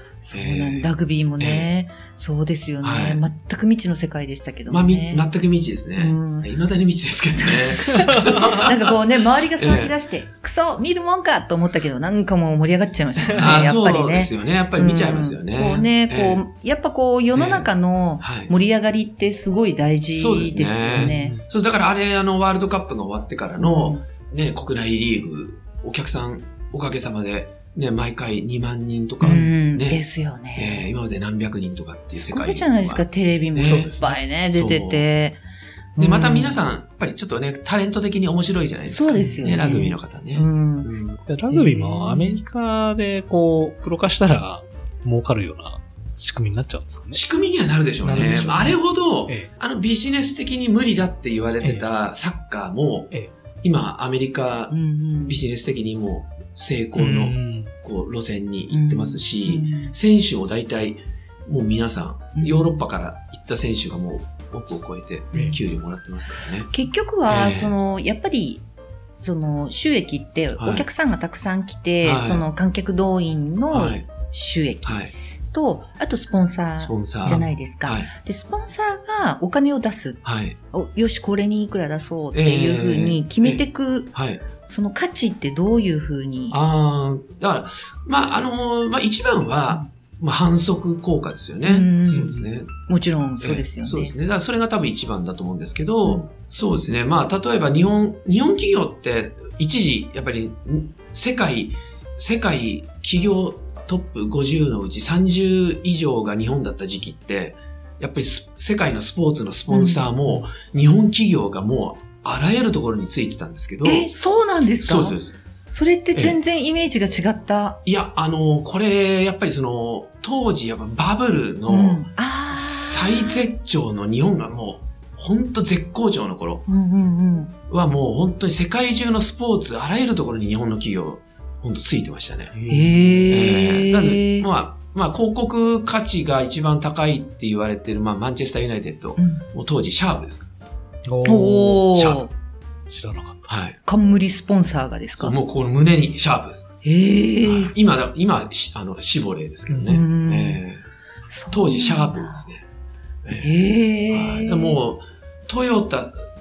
そうなんえーだラグビーもね、そうですよね、はい全く未知の世界でしたけどまもあ、みね。全く未知ですね。うんいまだに未知ですけど ね。なんかこうね、周りが騒ぎ出して、クソ見るもんかと思ったけど、なんかもう盛り上がっちゃいましたね、ああ、やっぱりそうでねす。よね。やっぱり見ちゃいますよね。うんこうね、こう、えーやっぱこう、世の中のはい。盛り上がりってすごい大事そうですねですよね。そう、だからあれ、あの、ワールドカップが終わってからの、ね、国内リーグ、お客さん、おかげさまで、ね、毎回2万人とうか、ん、うんねですよね。えー今まで何百人とかっていう世すご界いじゃないですか、で、テレビもねいっぱいね、出てて。また皆さん、ん、やっぱりちょっとね、タレント的に面白いじゃないですか。そうですよねラグビーの方ね。うん、うんでラグビーもアメリカでこう、プロ化したら儲かるような仕組みになっちゃうんですかね。仕組みにはなるでしょうなるでねしょ。うねまああれほど、えあのビジネス的に無理だって言われてたサッカーも、ええ今アメリカうんうんビジネス的にもう成え功のこう路線に行ってますし、選手も大体もう皆さうんんヨーロッパから行った選手がもう億を超えてええ給料もらってますからね。結局は、ええそのやっぱりその収益ってはいお客さんがたくさん来て、はいその観客動員のはい。収益はい。と、あとスポンサスーポンサー。じゃないいですか、はい。でスポンサーがお金を出すはい。およしこれにいくら出そうっていうふうに決めてく、はい。その価値ってどういうふうにああ、だから、まあ、あのーまあ一番は、まあ反則効果ですよね。うんそうですね。もちろんそうですえよえそうねで。すね。だからそれが多分一番だと思うんですけど、そうですね。まあ、例えば日本、日本企業って一時、やっぱりん世界、世界企業トップ50のうち30以上が日本だった時期って、やっぱりス世界のスポーツのスポンサーも、日本企業がもうあらゆるところについてたんですけど、え、そうなんですかそうですそうです。それって全然イメージが違った。いや、あの、これ、やっぱりその、当時、やっぱバブルうのんあー最絶頂の日本がもう、ほんと絶好調の頃うんうんうん。はもう本当に世界中のスポーツ、あらゆるところに日本の企業、ほんとついてましたね。へえ。なんで、まあ、まあ、広告価値が一番高いって言われてる、まあ、マンチェスターユナイテッド、うんもう当時、シャープですかおーおシャーおプ。知らなかった。はい。冠スポンサーがですそうかもうこの胸にシャープです。へえ。今だ、今、しあの、シボレーですけどうんね。えー当時、シャープで。すね。えーはへいえ。でもう、トヨタ、